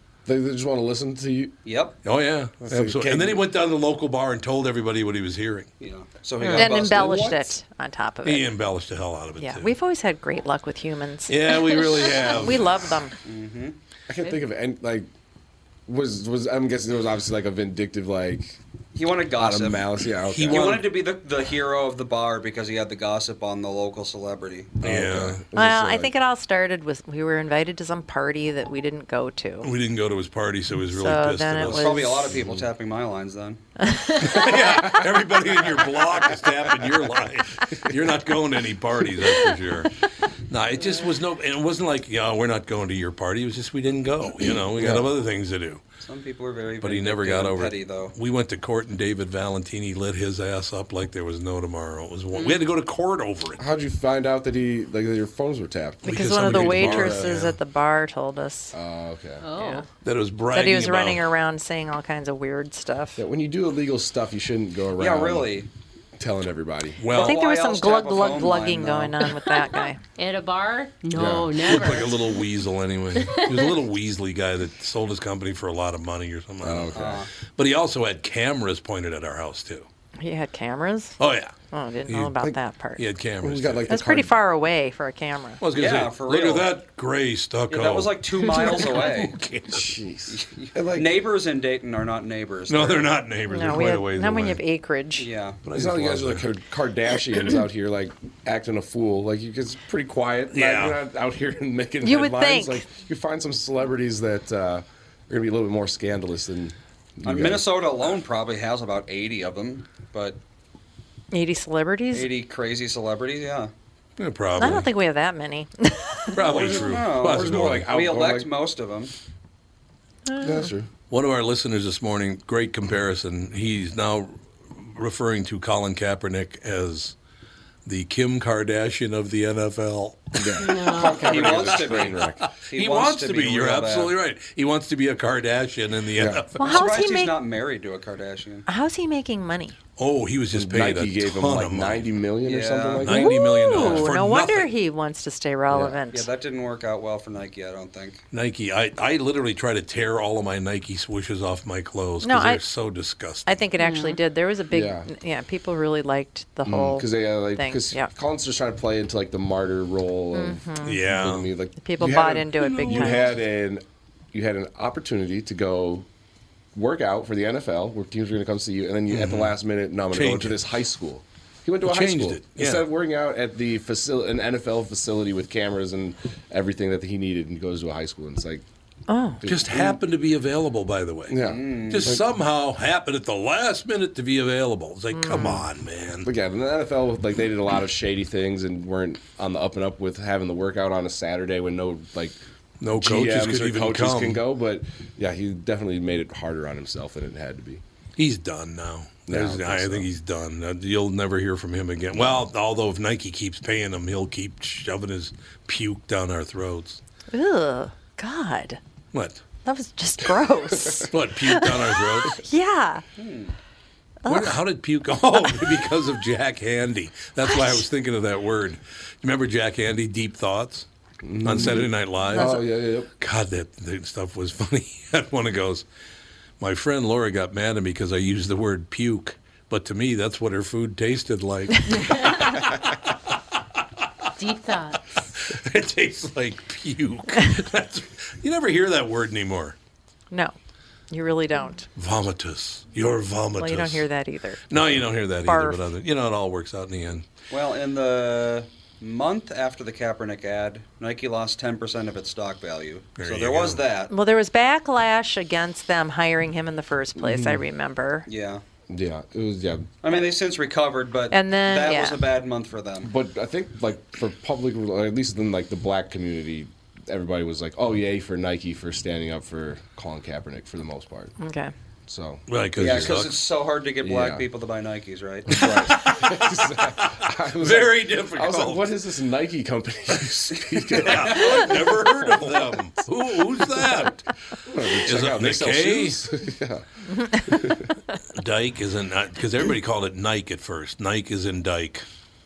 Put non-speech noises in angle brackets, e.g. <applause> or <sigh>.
They, they just want to listen to you. Yep. Oh yeah, That's absolutely. okay. And then he went down to the local bar and told everybody what he was hearing. Yeah. So he got Then busted. embellished it on top of it. He embellished the hell out of it. Yeah, too. we've always had great luck with humans. yeah, we <laughs> really have. We love them. I can't think of any like. Was was I'm guessing there was obviously like a vindictive like He wanted out of gossip. malice. Yeah, okay. He He wanted- wanted to be the, the hero of the bar because he had the gossip on the local celebrity. yeah, Well, uh, I think it all started with we were invited to some party that we didn't go to. we didn't go to his party, so he was really So pissed then at it us. was- Probably a lot of people tapping my lines <laughs> then. yeah, everybody in your block is tapping your line. You're not going to any parties, that's for sure. No, it just was no. It wasn't like yeah, we're not going to your party. It was just we didn't go. You know, we got other things to do. Some people are very. But he never vindictive got and over petty, it. though. We went to court, and David Valentini lit his ass up like there was no tomorrow. It was one. We had to go to court over it. How'd you find out that he like that your phones <laughs> were tapped? Because Because one of the somebody at the bar, waitresses yeah. Uh, at the bar told us Oh, okay. Oh, That it was bragging. that he was about- running around saying all kinds of weird stuff. Yeah, when you do illegal stuff, you shouldn't go around. Yeah, really. Telling everybody. I Well, think there was Why some else tap glug a glug phone glugging line, though? going on with <laughs> that guy. at a bar? No, Yeah. never. like a little weasel anyway. He was <laughs> a little weaselly guy that sold his company for a lot of money or something. I Oh, don't know. But he also had cameras pointed at our house too. He had cameras. Oh yeah, Oh, I didn't He- know about like- that part. he had cameras. He's got, too. like, That's the pretty card- far away for a camera. I was gonna Yeah, say, for look real. at that gray stucco. Yeah, that was like two miles away. <laughs> Jeez. And, like, Neighbors in Dayton are not neighbors. no, they're not neighbors. No, they're we quite had, a ways not when away. you have acreage. Yeah. But I It's just not like you love guys are like that. Kardashians out here, like acting a fool. Like you guys pretty quiet. Not- Yeah. you're not out here <laughs> and making You would headlines. think. Like you find some celebrities that uh, are gonna be a little bit more scandalous than. you Uh, guys. Minnesota alone probably has about 80 of them, but 80 celebrities? 80 crazy celebrities, yeah. Yeah, probably. I don't think we have that many. probably true. No, Possibly. There's more like we outgoing, elect like- most of them. Yeah, that's true. <laughs> One of our listeners this morning, great comparison. He's now referring to Colin Kaepernick as the Kim Kardashian of the NFL. <laughs> He wants to Train be. wreck. He, wants, to be. You're absolutely right. He wants to be a Kardashian in the NFL. Well, I'm how's surprised he he's make, not married to a Kardashian. How's he making money? Oh, he was just paid Nike a gave ton him like of money. ninety million or Yeah. something like that. Ninety million dollars Ooh, for no wonder nothing. he wants to stay relevant. Yeah, that didn't work out well for Nike, I don't think. Nike. I, I literally try to tear all of my Nike swooshes off my clothes No, because I- they're so disgusting. I think it actually did. There was a big, yeah. Yeah. people really liked the whole Because they uh, like thing. because Yeah. Mm-hmm. Colin's just trying to play into like the martyr role of I yeah. mean, like, People you had bought a- into it big You time. had an you had an opportunity to go work out for the NFL, where teams were going to come see you, and then you at the last minute, no, I'm going to go Mm-hmm. Changed to it. this high school. He went to He a high changed school it, yeah. instead of working out at the facility, an NFL facility with cameras and everything that he needed, and he goes to a high school, and it's like, oh, Just happened to be available, by the way. yeah, Mm. Just somehow happened at the last minute to be available. It's like, come on, man. But yeah, in the NFL, like they did a lot of shady things and weren't on the up and up with having the workout on a Saturday when no like No coaches GMs could or even coaches come. can go. But yeah, he definitely made it harder on himself than it had to be. He's done now. No, I There's- don't I, think so. think he's done. Uh, You'll never hear from him again. Well, although if Nike keeps paying him, he'll keep shoving his puke down our throats. ugh, God, What? that was just <laughs> gross. What? Puke down our throats? yeah, Where, how did puke? <laughs> Oh, because of Jack Handy. That's why I was thinking of that word. Remember Jack Handy, Deep Thoughts on Saturday Night Live? Oh yeah, yeah, yeah. God, that, that stuff was <laughs> funny. And one of goes, my friend Laura got mad at me because I used the word puke, but to me, that's what her food tasted like. Deep thoughts. <laughs> it tastes like puke. <laughs> That's, you never hear that word anymore. no, you really don't. Vomitus. You're vomitus. Well, you don't hear that either. No, you don't hear that either. Barf. But other, you know, it all works out in the end. Well, in the month after the Kaepernick ad, Nike lost 10% of its stock value. There so you there was go. that. Well, there was backlash against them hiring him in the first place. I remember. Yeah. Yeah, it was yeah. I mean, they since recovered, but And then, that yeah. was a bad month for them. But I think like for public, or at least in like the black community, everybody was like, "Oh yay for Nike for standing up for Colin Kaepernick" for the most part. Okay. So Right, because Yeah, because it's so hard to get black Yeah. people to buy Nikes, right? I <laughs> was very like- difficult. I was like, "What is this Nike company?" <laughs> you speak of?" I've never heard of them. Who, who's that? Is Check out, it they Nick sell Kay? shoes. yeah. uh, Dyke is in because everybody called it Nike at first. Nike is in Dyke.